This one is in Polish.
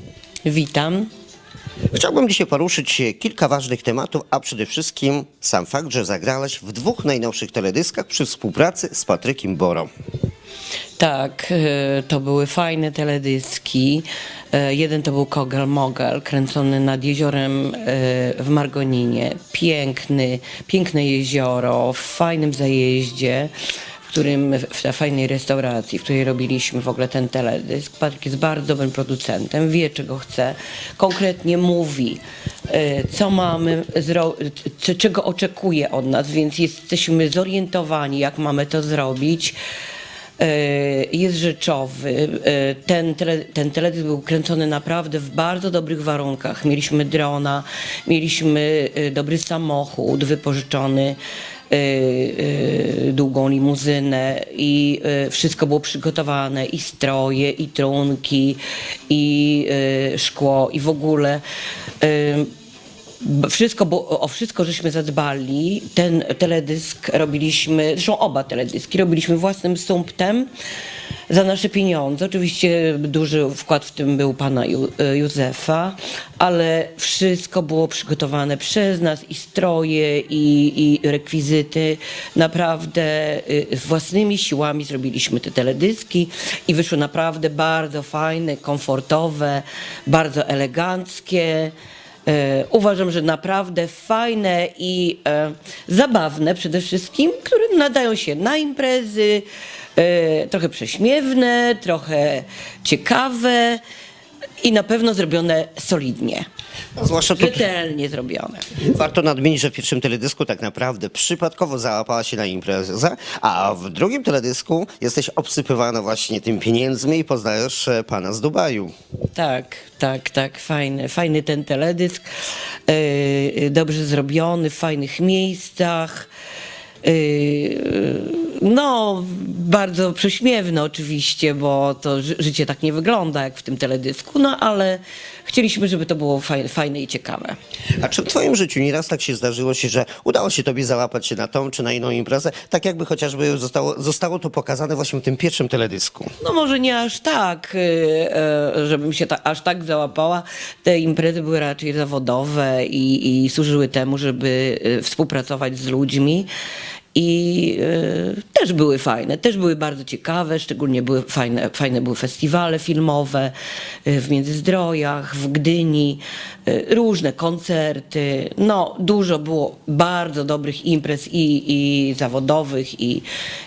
Witam. Chciałbym dzisiaj poruszyć kilka ważnych tematów, a przede wszystkim sam fakt, że zagrałaś w dwóch najnowszych teledyskach przy współpracy z Patrykiem Borą. Tak, e, to były fajne teledyski. E, Jeden to był Kogel Mogel, kręcony nad jeziorem e, w Margoninie. Piękny, piękne jezioro, w fajnym zajeździe, którym, w tej fajnej restauracji, w której robiliśmy w ogóle ten teledysk. Patryk jest bardzo dobrym producentem, wie czego chce, konkretnie mówi, e, co mamy, czego oczekuje od nas, więc jesteśmy zorientowani, jak mamy to zrobić. E, jest rzeczowy. E, Ten, tele, ten teledysk był kręcony naprawdę w bardzo dobrych warunkach. Mieliśmy drona, mieliśmy dobry samochód wypożyczony, długą limuzynę i e, wszystko było przygotowane i stroje, i trunki, i szkło, i w ogóle. E, Wszystko, bo o wszystko żeśmy zadbali. Ten teledysk robiliśmy, zresztą oba teledyski robiliśmy własnym sumptem za nasze pieniądze. Oczywiście duży wkład w tym był pana e, Józefa, ale wszystko było przygotowane przez nas i stroje, i, i rekwizyty. Naprawdę y, własnymi siłami zrobiliśmy te teledyski i wyszły naprawdę bardzo fajne, komfortowe, bardzo eleganckie. E, uważam, że naprawdę fajne i e, zabawne przede wszystkim, które nadają się na imprezy, e, trochę prześmiewne, trochę ciekawe i na pewno zrobione solidnie, Zwłaszcza tu rzetelnie zrobione. warto nadmienić, że w pierwszym teledysku tak naprawdę przypadkowo załapała się na imprezę, a w drugim teledysku jesteś obsypywana właśnie tym pieniędzmi i poznajesz e, pana z Dubaju. Tak, tak, tak, fajny, fajny ten teledysk, e, dobrze zrobiony, w fajnych miejscach. E, No, bardzo prześmiewne oczywiście, bo to ży- życie tak nie wygląda jak w tym teledysku, no ale chcieliśmy, żeby to było fajne, fajne i ciekawe. A czy w twoim życiu nieraz tak się zdarzyło się, że udało się tobie załapać się na tą czy na inną imprezę, tak jakby chociażby zostało, zostało to pokazane właśnie w tym pierwszym teledysku? No może nie aż tak, y, y, żebym się ta, aż tak załapała. Te imprezy były raczej zawodowe i, i służyły temu, żeby y, współpracować z ludźmi. I y, też były fajne, też były bardzo ciekawe, szczególnie były fajne, fajne były festiwale filmowe y, w Międzyzdrojach, w Gdyni, y, różne koncerty. No, dużo było bardzo dobrych imprez i, i zawodowych, i,